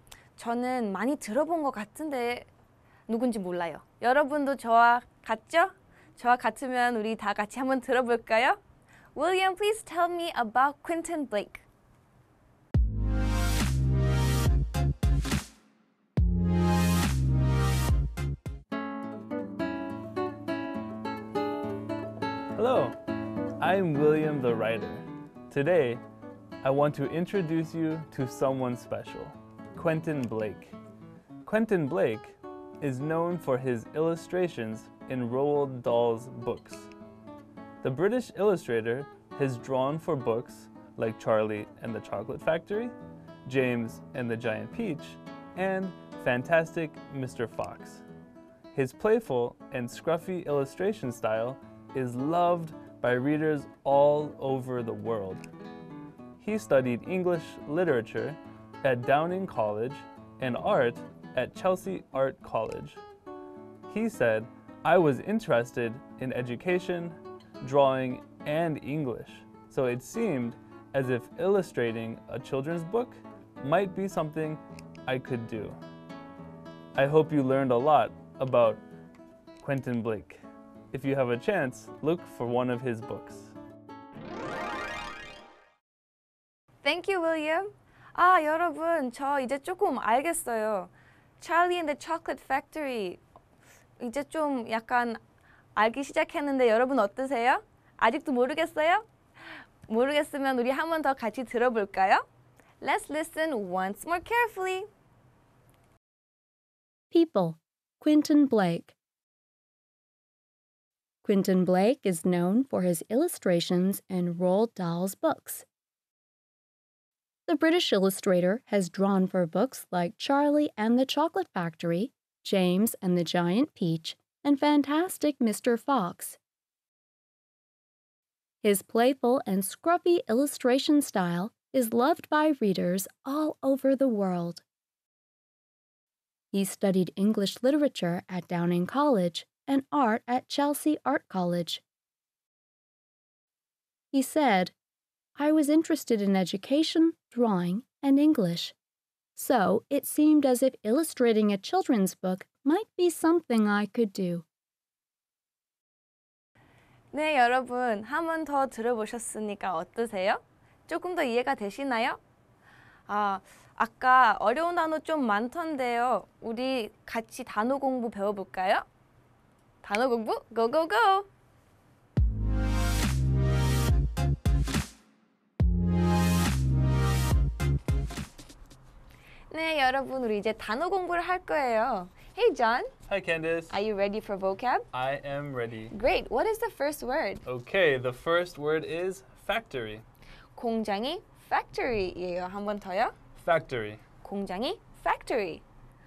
저는 많이 들어본 것 같은데 누군지 몰라요. 여러분도 저와 같죠? 저와 같으면 우리 다 같이 한번 들어볼까요? William, please tell me about Quentin Blake. I'm William the writer. Today, I want to introduce you to someone special, Quentin Blake. Quentin Blake is known for his illustrations in Roald Dahl's books. The British illustrator has drawn for books like Charlie and the Chocolate Factory, James and the Giant Peach, and Fantastic Mr. Fox. His playful and scruffy illustration style is loved by readers all over the world. He studied English literature at Downing College and art at Chelsea Art College. He said, I was interested in education, drawing, and English, so it seemed as if illustrating a children's book might be something I could do. I hope you learned a lot about Quentin Blake. If you have a chance, look for one of his books. Thank you, William. 아, 여러분, 저 이제 조금 알겠어요. Charlie and the Chocolate Factory. 이제 좀 약간 알기 시작했는데 여러분 어떠세요? 아직도 모르겠어요? 모르겠으면 우리 한더 같이 들어볼까요? Let's listen once more carefully. People, Quentin Blake. Quentin Blake is known for his illustrations in Roald Dahl's books. The British illustrator has drawn for books like Charlie and the Chocolate Factory, James and the Giant Peach, and Fantastic Mr. Fox. His playful and scruffy illustration style is loved by readers all over the world. He studied English literature at Downing College and art at Chelsea Art College. He said, I was interested in education, drawing, and English. So it seemed as if illustrating a children's book might be something I could do. 네, 여러분. 한번 더 들어보셨으니까 어떠세요? 조금 더 이해가 되시나요? 아, 아까 어려운 단어 좀 많던데요. 우리 같이 단어 공부 배워볼까요? 단어 공부 고고고! 네, 여러분 우리 이제 단어 공부를 할 거예요. Hey John, Hi, Candice. are you ready for vocab? I am ready. Great. What is the first word? Okay, the first word is factory. 공장이 factory예요. 한 번 더요. Factory. 공장이 factory.